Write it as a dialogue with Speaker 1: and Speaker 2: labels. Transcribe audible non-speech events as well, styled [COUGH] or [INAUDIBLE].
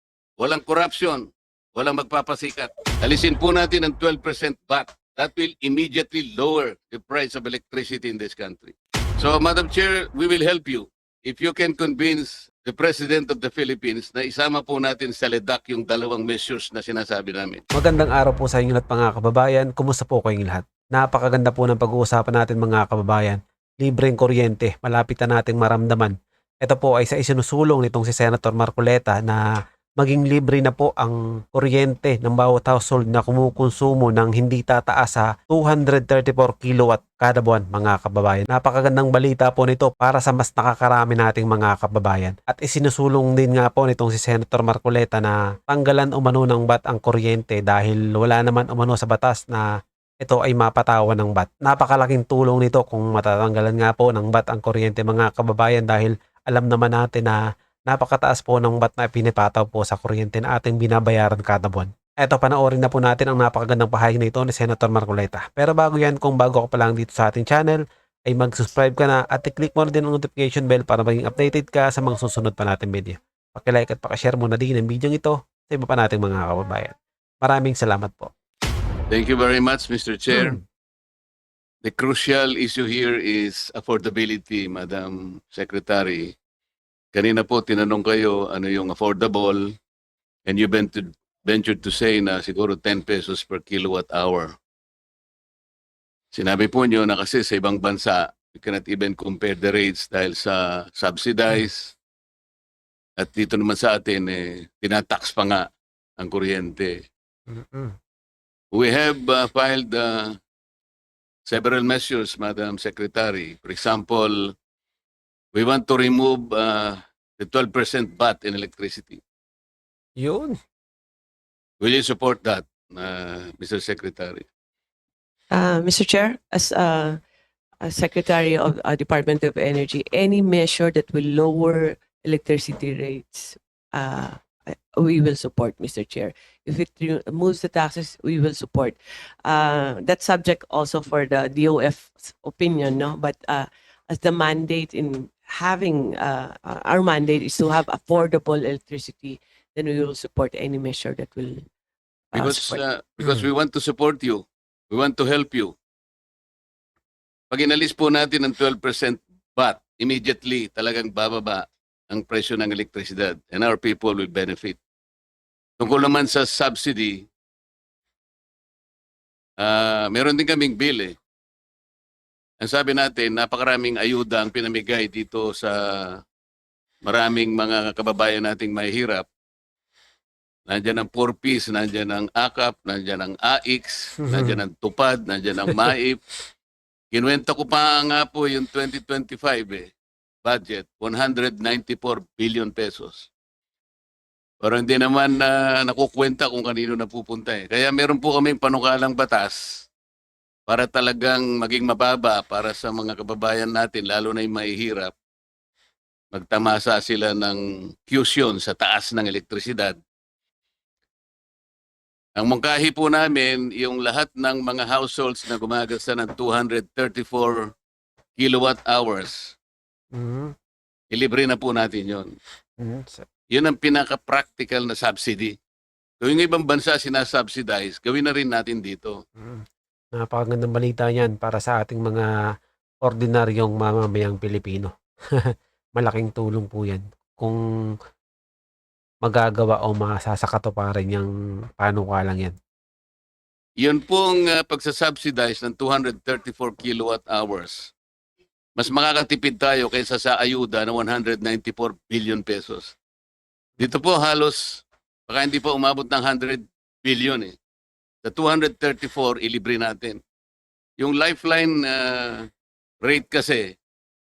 Speaker 1: Walang corruption. Walang magpapasikat. Alisin po natin ang 12% VAT. That will immediately lower the price of electricity in this country. So, Madam Chair, we will help you. If you can convince the President of the Philippines na isama po natin sa LEDAC yung dalawang measures na sinasabi namin.
Speaker 2: Magandang araw po sa inyo lahat mga kababayan. Kumusta po kayong lahat? Napakaganda po ng pag-uusapan natin mga kababayan. Libreng kuryente, malapit na nating maramdaman. Ito po ay sa isinusulong nitong si Senator Marcoleta na maging libre na po ang kuryente ng bawat household na kumukonsumo ng hindi tataas sa 234 kilowatt kada buwan mga kababayan. Napakagandang balita po nito para sa mas nakakarami nating mga kababayan. At isinusulong din nga po nitong si Senator Marcoleta na tanggalan umano ng bat ang kuryente dahil wala naman umano sa batas na ito ay mapatawan ng bat. Napakalaking tulong nito kung matatanggalan nga po ng bat ang kuryente mga kababayan dahil alam naman natin na napakataas po ng bat na pinipataw po sa kuryente na ating binabayaran kada buwan. Eto, panoorin na po natin ang napakagandang pahayag na ito ni Senator Marcoleta. Pero bago yan, kung bago ka pa lang dito sa ating channel, ay mag-subscribe ka na at i-click mo na din ang notification bell para maging updated ka sa mga susunod pa nating video. Pakilike at pakishare mo na din ang video ito sa iba pa nating mga kababayan. Maraming salamat po.
Speaker 1: Thank you very much, Mr. Chair. The crucial issue here is affordability, Madam Secretary. Kanina po tinanong kayo ano yung affordable and you ventured, ventured to say na siguro 10 pesos per kilowatt hour. Sinabi po niyo na kasi sa ibang bansa, you cannot even compare the rates dahil sa subsidize. At dito naman sa atin, eh, tinatax pa nga ang kuryente. We have uh, filed uh, several measures, Madam Secretary. For example, we want to remove uh, the 12% VAT in electricity.
Speaker 2: Yun.
Speaker 1: Will you support that, uh, Mr. Secretary?
Speaker 3: Uh, Mr. Chair, as uh, as Secretary of uh, Department of Energy, any measure that will lower electricity rates, uh, we will support, Mr. Chair. If it removes the taxes, we will support. Uh, that's subject also for the DOF's opinion, no? But uh, as the mandate in having uh, our mandate is to have affordable electricity, then we will support any measure that will. uh,
Speaker 1: Because,
Speaker 3: support.
Speaker 1: uh, because we want to support you. We want to help you. Pag inalis po natin ng 12% VAT, immediately talagang bababa ang presyo ng elektrisidad and our people will benefit. Tungkol naman sa subsidy, ah meron din kaming bill eh. Ang sabi natin, napakaraming ayuda ang pinamigay dito sa maraming mga kababayan nating mahihirap. Nandiyan ang 4Ps, nandiyan ang AKAP, nandiyan ang AX, [LAUGHS] nandiyan ang TUPAD, nandiyan ang MAIP. Kinuwenta ko pa nga po yung 2025 eh, budget, 194 billion pesos. Pero hindi naman na nakukwenta kung kanino napupunta eh. Kaya meron po kaming panukalang batas para talagang maging mababa para sa mga kababayan natin, lalo na yung mahihirap. Magtamasa sila ng fusion sa taas ng elektrisidad. Ang mungkahi po namin, yung lahat ng mga households na gumagasa ng 234 kilowatt hours,
Speaker 2: Mhm.
Speaker 1: ilibre na po natin yon.
Speaker 2: Mhm.
Speaker 1: Yun ang pinaka-practical na subsidy. Kung yung ibang bansa sinasubsidize, gawin na rin natin dito.
Speaker 2: Mhm. Napakagandang balita yan para sa ating mga ordinaryong mamamayang Pilipino. [LAUGHS] Malaking tulong po yan kung magagawa o masasakatuparan yung panukalang yan.
Speaker 1: Yun pong uh, pagsasubsidize ng 234 kilowatt hours. Mas makakatipid tayo kaysa sa ayuda ng 194 billion pesos. Dito po halos, baka hindi pa umabot ng 100 billion eh. Sa 234, ilibre natin. Yung lifeline uh, rate kasi,